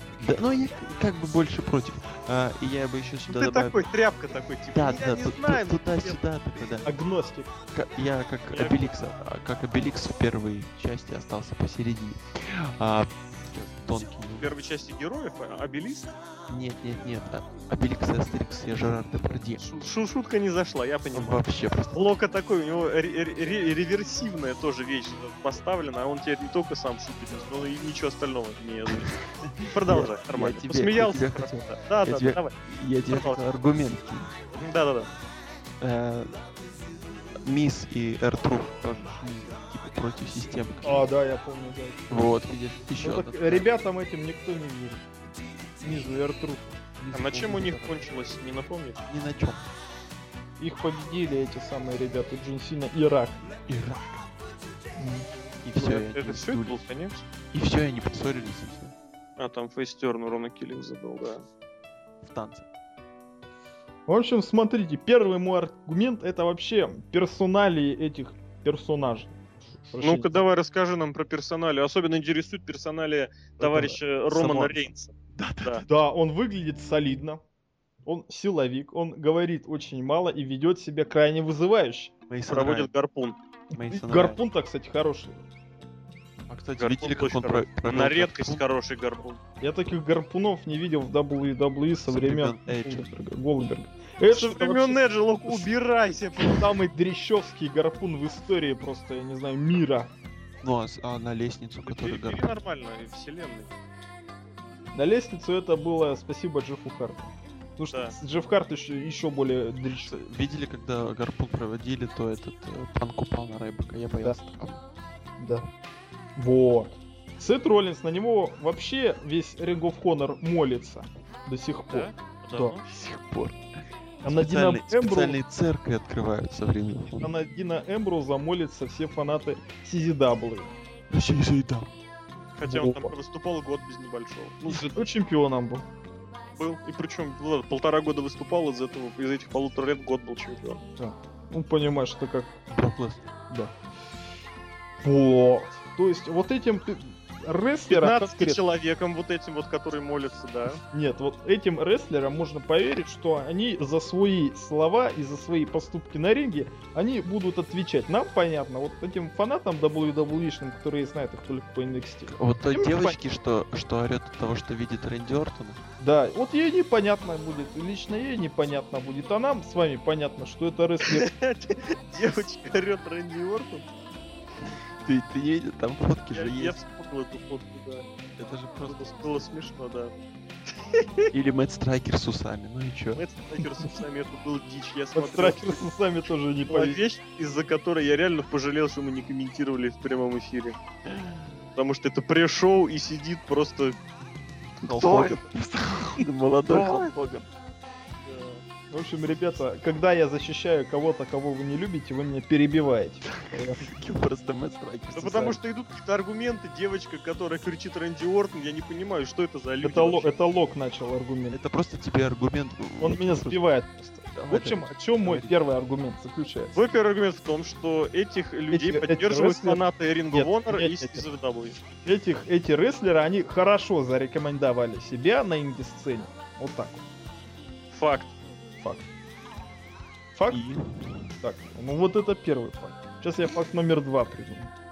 Да, ну я к- как бы больше против. А, и я бы еще сюда ты добавил. такой, тряпка такой, типа, Да, я да, не ту- ту- знаю, но нет». туда-сюда, ты да. Агностик. Ка- Я как Я- Обеликс, а, как Обеликс в первой части остался посередине. А, тонкий. ну, В первой части героев, а- обелиск, Нет, нет, нет. а, Обеликс и Астерикс, я Жерар Депардье. Шу- шу- шутка не зашла, я понимаю. Вообще просто. Лока такой, у него ре- ре- ре- реверсивная тоже вещь поставлена, а он теперь не только сам шутит, но и ничего остального не озвучит. Продолжай, Я- нормально. я тебе- Посмеялся? я тебя хорошо, хотел- Да, я да, да, тебя- давай. Я тебе Пожалуйста. хотел аргумент кинуть. Да, да, да. Э, Мисс и Эртруф тоже шли типа против системы. А, да, я помню, да. Вот, видишь, еще Ну, одна так такая. ребятам этим никто не верит. Снизу Эртруф. А на чем у них кончилось, не напомнишь? Ни на чем. Их победили эти самые ребята Джон Сина и Рак. Ирак. И Ну, все, Это все и было, конечно. и все, они поссорились и все. А, там фейстерн ровно киллинг забыл, да. В танце. В общем, смотрите, первый мой аргумент это вообще персоналии этих персонажей. Прошу Ну-ка, прощения. давай расскажи нам про персонали. Особенно интересует персонали товарища Романа Самуэль. Рейнса. да. Да, он выглядит солидно. Он силовик, он говорит очень мало и ведет себя крайне вызывающе. Мейсон проводит гарпун. Гарпун-то, кстати, хороший. А, кстати, Гарпун видели, как точно он про- раз. провел На редкость гарпун? хороший гарпун. Я таких гарпунов не видел в WWE Со со времен времен Эджа. Голдберга. Голдберга. Это Со же времен вообще Эджа, Лок, убирайся. самый дрещевский гарпун в истории просто, я не знаю, мира. Ну, а, с- а на лестницу, Бери который бери гарпун. нормально, вселенной. На лестницу это было спасибо Джеффу Харту. Потому что Да. с Джефф Харт еще, еще более дрищ. Видели, когда Гарпун проводили, то этот э, панк упал на Райбека. Я боялся такого. Да. Вот. Сет Роллинс, на него вообще весь Ring of Honor молится до сих пор. Да? Давно? До сих пор. А на Дина Специальные, Эмбру специальные церкви открываются а временем. на Дина Эмброуза молятся все фанаты CZW. Вообще не заедал. Хотя он там Опа. выступал год без небольшого. Ну, зато чемпионом был. Был. И причем ну, ладно, полтора года выступал, из этого, из этих полутора лет год был чемпион. Ну, понимаешь, это как... Брок Леснер. Вот. То есть, вот этим ты- рестлерам... 15 человеком вот этим вот, который молится, да. Нет, вот этим рестлерам можно поверить, что они за свои слова и за свои поступки на ринге, они будут отвечать. Нам понятно, вот этим фанатам WWE-шным, которые знают их только по NXT. Вот той Им девочке, что, что орет от того, что видит Рэнди Ортона. Да, вот ей непонятно будет, лично ей непонятно будет, а нам с вами понятно, что это рестлер. Девочка орет Рэнди Ортон. Ты, ты едешь, там фотки Я, же я есть. вспомнил эту фотку, да. Это же просто... Просто было смешно, да. Или Мэтт Страйкер с усами, ну и чё? Мэтт Страйкер с усами, это был дичь. Я смотрел, Страйкер с усами тоже не была поверит. вещь, из-за которой я реально пожалел, что мы не комментировали в прямом эфире. Потому что это пресс-шоу и сидит просто... Кто это? Ну, Молодой Халк Хоган. э, В общем, ребята, когда я защищаю кого-то, кого вы не любите, вы меня перебиваете. Каким Просто Мэтт Страйкер с Да потому усами. что идут какие-то аргументы, девочка, которая кричит Рэнди Ортон, я не понимаю, что это за люди. Это, ло- вообще. это Лок начал аргумент. Это просто тебе аргумент. Он Вот меня просто- сбивает просто. Давай, В общем, о чем мой Давай. первый аргумент заключается? Твой первый аргумент в том, что этих людей эти поддерживают рестлеры- фанаты Ring Нет, of Honor нет, и нет, нет. CZW. Этих, эти рестлеры, они хорошо зарекомендовали себя на инди-сцене. Вот так вот. Факт. Факт? и Так. Ну вот это первый факт. Сейчас я факт номер два придумаю.